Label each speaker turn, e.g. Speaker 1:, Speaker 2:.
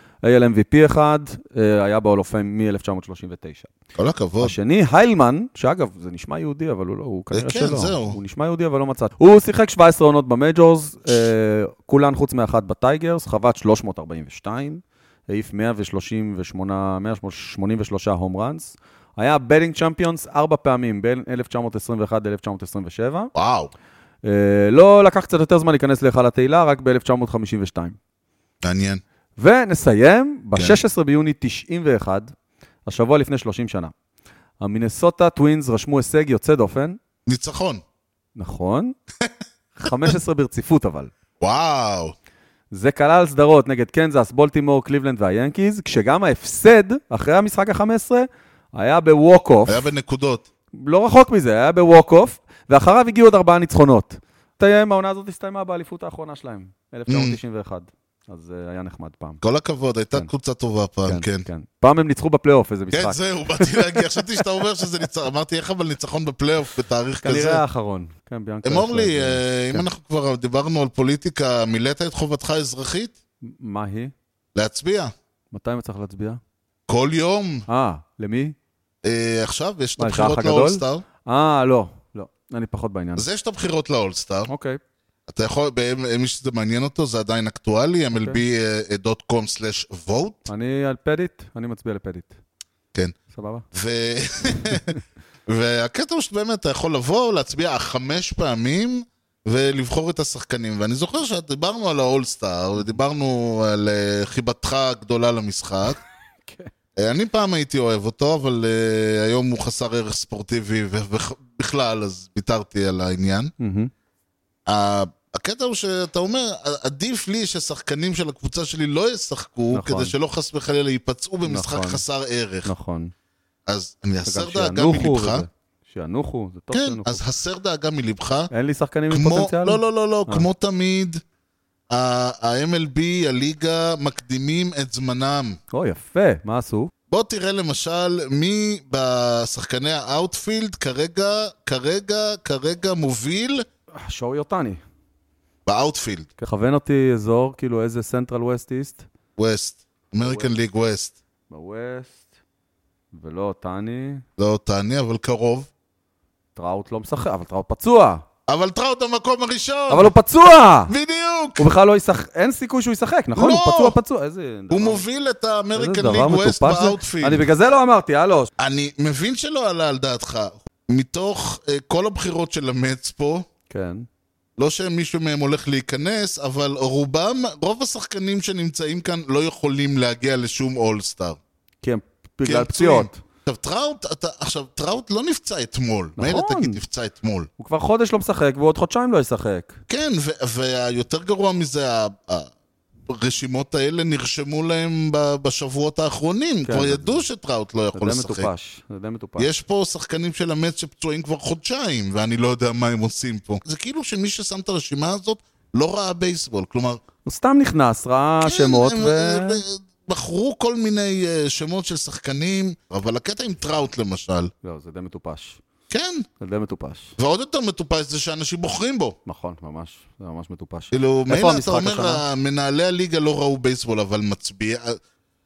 Speaker 1: ALMVP אחד, אה, היה בהולופים מ-1939.
Speaker 2: כל הכבוד.
Speaker 1: השני, היילמן, שאגב, זה נשמע יהודי, אבל הוא לא, הוא כנראה
Speaker 2: אוקיי. כן,
Speaker 1: שלא.
Speaker 2: זהו.
Speaker 1: הוא נשמע יהודי, אבל לא מצא. הוא שיחק 17 עונות במייג'ורס, אה, כולן חוץ מאחת בטייגרס, חבט 342, העיף 138, 183 הום ראנס. היה בדינג צ'מפיונס ארבע פעמים, בין 1921 ל-1927.
Speaker 2: וואו,
Speaker 1: אה, לא לקח קצת יותר זמן להיכנס להיכל התהילה, רק ב-1952.
Speaker 2: מעניין.
Speaker 1: ונסיים
Speaker 2: כן.
Speaker 1: ב-16 ביוני 91, השבוע לפני 30 שנה. המינסוטה טווינס רשמו הישג יוצא דופן,
Speaker 2: ניצחון.
Speaker 1: נכון, 15 ברציפות אבל.
Speaker 2: וואו,
Speaker 1: זה כלל סדרות נגד קנזס, בולטימור, קליבלנד והיאנקיז, כשגם ההפסד, אחרי המשחק ה-15, היה בווק אוף,
Speaker 2: היה בנקודות.
Speaker 1: לא רחוק מזה, היה בווק אוף, ואחריו הגיעו עוד ארבעה ניצחונות. תסתיים, העונה הזאת הסתיימה באליפות האחרונה שלהם,
Speaker 2: Mm.
Speaker 1: 1991. אז אה, היה נחמד פעם.
Speaker 2: כל הכבוד, הייתה
Speaker 1: כן.
Speaker 2: קבוצה טובה פעם, כן.
Speaker 1: פעם הם ניצחו בפלייאוף, איזה משחק.
Speaker 2: כן, זהו, באתי להגיד, חשבתי שאתה אומר שזה ניצחון, אמרתי איך אבל ניצחון בפלייאוף בתאריך כזה.
Speaker 1: כנראה האחרון. כן, ביאנקו.
Speaker 2: אמור לי,
Speaker 1: יש לו איזה-
Speaker 2: אה,
Speaker 1: כן.
Speaker 2: אם אנחנו כבר דיברנו על פוליטיקה, מילאת את חובתך האזרחית?
Speaker 1: מה היא?
Speaker 2: להצביע.
Speaker 1: מתי אני צריך להצביע?
Speaker 2: כל יום.
Speaker 1: אה, למי?
Speaker 2: אה, עכשיו יש את
Speaker 1: מה, יש האח
Speaker 2: הבחירות
Speaker 1: הגדול?
Speaker 2: לאולסטאר.
Speaker 1: אה, לא. לא, אני פחות בעניין.
Speaker 2: אז יש את הבחירות לאולסטאר.
Speaker 1: אוקיי.
Speaker 2: אתה יכול, בהם- מי שזה מעניין אותו, זה עדיין אקטואלי, אה, mlb.com/vote.
Speaker 1: אני על פדיט, אני מצביע לפדיט.
Speaker 2: כן.
Speaker 1: סבבה?
Speaker 2: ו- והקטע הוא שבאמת, אתה יכול לבוא, להצביע חמש פעמים ולבחור את השחקנים. ואני זוכר שדיברנו על האולסטאר, ודיברנו על אה, חיבתך הגדולה למשחק.
Speaker 1: כן.
Speaker 2: אה, אני פעם הייתי אוהב אותו, אבל אה, היום הוא חסר ערך ספורטיבי ובכלל, אז ויתרתי על העניין.
Speaker 1: מהמם.
Speaker 2: ה- הקטע הוא שאתה אומר, עדיף לי ששחקנים של הקבוצה שלי לא ישחקו,
Speaker 1: נכון.
Speaker 2: כדי שלא חס וחלילה ייפצעו במשחק
Speaker 1: נכון.
Speaker 2: חסר ערך.
Speaker 1: נכון.
Speaker 2: אז אני אסר
Speaker 1: וגם
Speaker 2: דאגה
Speaker 1: שינוחו
Speaker 2: מלבך.
Speaker 1: וזה. שינוחו, זה טוב
Speaker 2: כן,
Speaker 1: שינוחו.
Speaker 2: אז הסר דאגה מלבך.
Speaker 1: אין לי שחקנים עם
Speaker 2: כמו,
Speaker 1: פוטנציאל?
Speaker 2: לא, לא, לא, לא,
Speaker 1: אה.
Speaker 2: כמו תמיד, ה- ה-MLB, הליגה, מקדימים את זמנם.
Speaker 1: או, יפה, מה עשו?
Speaker 2: בוא תראה למשל מי בשחקני האאוטפילד כרגע, כרגע, כרגע מוביל
Speaker 1: אה, שואוי אותני.
Speaker 2: באאוטפילד,
Speaker 1: ככוון אותי אזור, כאילו איזה סנטרל ווסט איסט.
Speaker 2: ווסט, אמריקן ליג ווסט.
Speaker 1: בווסט, ולא אותני.
Speaker 2: לא תעני, אבל קרוב.
Speaker 1: טראוט לא משחק, אבל טראוט פצוע.
Speaker 2: אבל טראוט המקום הראשון!
Speaker 1: אבל הוא פצוע!
Speaker 2: בדיוק!
Speaker 1: הוא בכלל לא ישחק, אין סיכוי שהוא ישחק, נכון?
Speaker 2: לא.
Speaker 1: הוא פצוע, פצוע, איזה... דבר-
Speaker 2: הוא מוביל את
Speaker 1: איזה
Speaker 2: האמריקן
Speaker 1: דבר
Speaker 2: ליג ווסט
Speaker 1: מטופש זה. אני
Speaker 2: באאוטפילד.
Speaker 1: בגלל זה לא אמרתי, הלו.
Speaker 2: אני מבין שלא עלה על דעתך. מתוך אה, כל הבחירות של המץ פה,
Speaker 1: כן,
Speaker 2: לא שמישהו מהם הולך להיכנס, אבל רובם, רוב השחקנים שנמצאים כאן לא יכולים להגיע לשום אולסטאר.
Speaker 1: כי הם
Speaker 2: כי הם
Speaker 1: בגלל
Speaker 2: פצועים.
Speaker 1: פציעות.
Speaker 2: עכשיו טראוט, אתה, עכשיו טראוט לא נפצע אתמול.
Speaker 1: נכון.
Speaker 2: מילא תגיד נפצע אתמול.
Speaker 1: הוא כבר חודש לא משחק, והוא עוד חודשיים לא ישחק.
Speaker 2: כן, ו- והיותר גרוע מזה, ה- ה- הרשימות האלה נרשמו להם ב- בשבועות האחרונים.
Speaker 1: כן,
Speaker 2: כבר
Speaker 1: זה-
Speaker 2: ידעו שטראוט לא
Speaker 1: זה
Speaker 2: יכול
Speaker 1: די
Speaker 2: לשחק.
Speaker 1: מטופש, זה די מטופש.
Speaker 2: יש פה שחקנים של המץ שפצועים כבר חודשיים, ואני לא יודע מה הם עושים פה. זה כאילו שמי ששם את הרשימה הזאת לא ראה בייסבול. כלומר,
Speaker 1: הוא סתם נכנס, ראה שמות,
Speaker 2: כן, הם,
Speaker 1: ו...
Speaker 2: הם, בחרו כל מיני אה, שמות של שחקנים, אבל הקטע עם טראוט למשל,
Speaker 1: לא, זה די מטופש.
Speaker 2: כן.
Speaker 1: זה די מטופש.
Speaker 2: ועוד יותר מטופש זה שאנשים בוחרים בו.
Speaker 1: נכון, ממש. זה ממש מטופש.
Speaker 2: כאילו,
Speaker 1: איפה
Speaker 2: מילא אתה
Speaker 1: המשחק
Speaker 2: אומר,
Speaker 1: השנה?
Speaker 2: מנהלי הליגה לא ראו בייסבול, אבל מצביע...